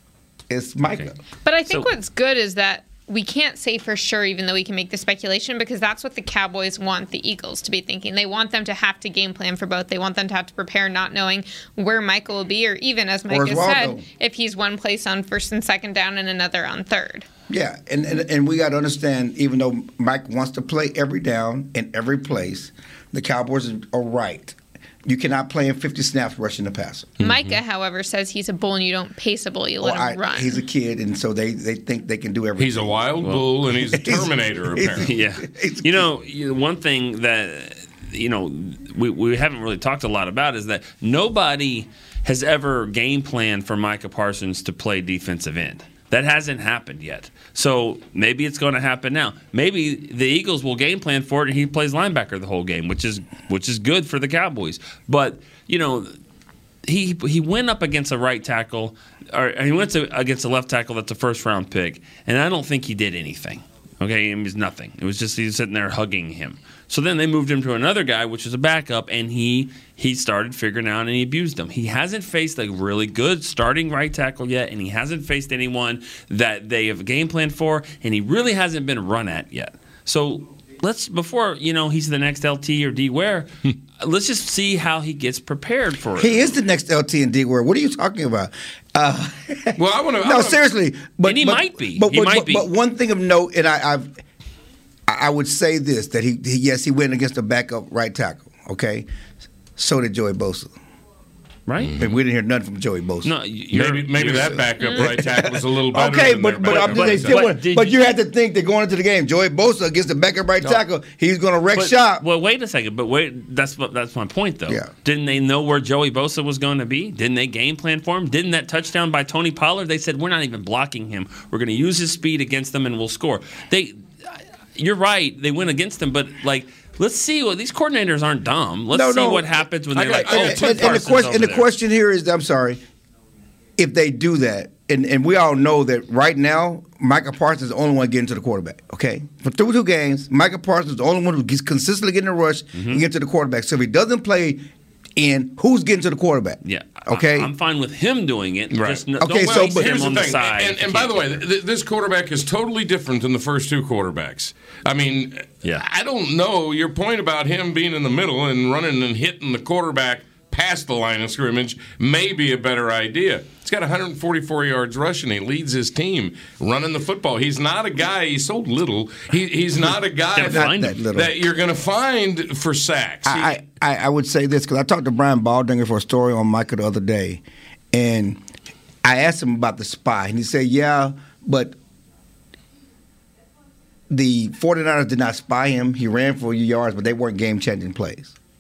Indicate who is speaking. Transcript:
Speaker 1: It's Micah.
Speaker 2: But I think
Speaker 3: So-
Speaker 2: what's good is that we can't say for sure, even though we can make the speculation, because that's what the Cowboys want the Eagles to be thinking. They want them to have to game plan for both. They want them to have to prepare, not knowing where Michael will be, or even as Mike has said, if he's one place on first and second down and another on third.
Speaker 1: Yeah, and, and and we got to understand, even though Mike wants to play every down in every place, the Cowboys are right. You cannot play in 50 snaps rushing the passer. Mm-hmm.
Speaker 2: Micah, however, says he's a bull and you don't pace a bull, you let oh,
Speaker 1: Or I-
Speaker 2: him run.
Speaker 1: He's a kid, and so they, they think they can do everything.
Speaker 4: He's a wild bull, and he's a Terminator,
Speaker 1: he's-
Speaker 4: apparently.
Speaker 3: yeah.
Speaker 1: It's-
Speaker 3: You know, one thing that you know we, we haven't really talked a lot about is that nobody has ever game planned for Micah Parsons to play defensive end. That hasn't happened yet. So maybe it's going to happen now. Maybe the Eagles will game plan for it and he plays linebacker the whole game, which is which is good for the Cowboys. But, you know, he he went up against a right tackle, or he went to, against a left tackle that's a first round pick, and I don't think he did anything. Okay, it was nothing. It was just he's sitting there hugging him. So then they moved him to another guy, which was a backup, and he he started figuring out and he abused him. He hasn't faced a really good starting right tackle yet, and he hasn't faced anyone that they have game planned for, and he really hasn't been run at yet. So let's before you know he's the next LT or D Ware. let's just see how he gets prepared for it.
Speaker 1: He is the next LT and D Ware. What are you talking about? Uh,
Speaker 4: Well, I want to.
Speaker 1: no, seriously. But,
Speaker 3: And he
Speaker 1: but-
Speaker 3: might be.
Speaker 1: But,
Speaker 3: He
Speaker 1: but,
Speaker 3: might be.
Speaker 1: but one thing of note, and I, I've, I I would say this that he, he yes he went against a backup right tackle. Okay, so did Joey Bosa.
Speaker 3: Right? Mm-hmm.
Speaker 1: But we didn't hear nothing from Joey Bosa.
Speaker 3: No,
Speaker 4: Maybe maybe that backup mm-hmm. right tackle was a little better.
Speaker 1: Okay,
Speaker 4: than
Speaker 1: but
Speaker 4: their
Speaker 1: but
Speaker 4: backup
Speaker 1: just
Speaker 4: right
Speaker 1: still
Speaker 4: tackle.
Speaker 1: win.
Speaker 3: But did
Speaker 1: but you
Speaker 3: you-
Speaker 1: had to think that going into the game, Joey Bosa against the backup right tackle, he's going to wreck
Speaker 3: But,
Speaker 1: shop.
Speaker 3: well, wait a second. But wait, that's that's my point, though.
Speaker 1: Yeah.
Speaker 3: Didn't they know where Joey Bosa was going to be? Didn't they game plan for him? Didn't that touchdown by Tony Pollard? They said we're not even blocking him. We're going to use his speed against them, and we'll score. They, you're right. They went against him, but like. Let's see. what these coordinators aren't dumb. Let's
Speaker 1: No,
Speaker 3: see
Speaker 1: no.
Speaker 3: what happens when they're
Speaker 4: got-
Speaker 3: like,
Speaker 4: I
Speaker 3: "Oh,
Speaker 1: and, and, the question and the question here is, I'm sorry, if they do that, and, and we all know that right now, Michael Parsons is the only one getting to the quarterback. Okay, for through two games, Michael Parsons is the only one who gets consistently getting a rush
Speaker 3: Mm-hmm.
Speaker 1: and get to the quarterback. So if he doesn't play in, who's getting to the quarterback?
Speaker 3: Yeah.
Speaker 1: Okay.
Speaker 3: I, am fine with him doing it.
Speaker 4: Right.
Speaker 3: Just no,
Speaker 1: Okay,
Speaker 3: don't
Speaker 1: so, but-
Speaker 3: him
Speaker 4: Here's the
Speaker 3: on the
Speaker 4: thing,
Speaker 3: side.
Speaker 4: and, and by the way, th- this quarterback is totally different than the first two quarterbacks. I mean,
Speaker 3: Yeah.
Speaker 4: I don't know your point about him being in the middle and running and hitting the quarterback past the line of scrimmage may be a better idea. He's got 144 yards rushing. He leads his team running the football. He's not a guy. He's so little. He, he's not a guy
Speaker 3: Can't
Speaker 4: that,
Speaker 1: that little.
Speaker 4: that you're going to find for sacks. He-
Speaker 1: I, I, I would say this because I talked to Brian Baldinger for a story on Micah the other day, and I asked him about the spy, and he said, "Yeah, but the 49ers did not spy him. He ran for you yards, but they weren't game-changing plays.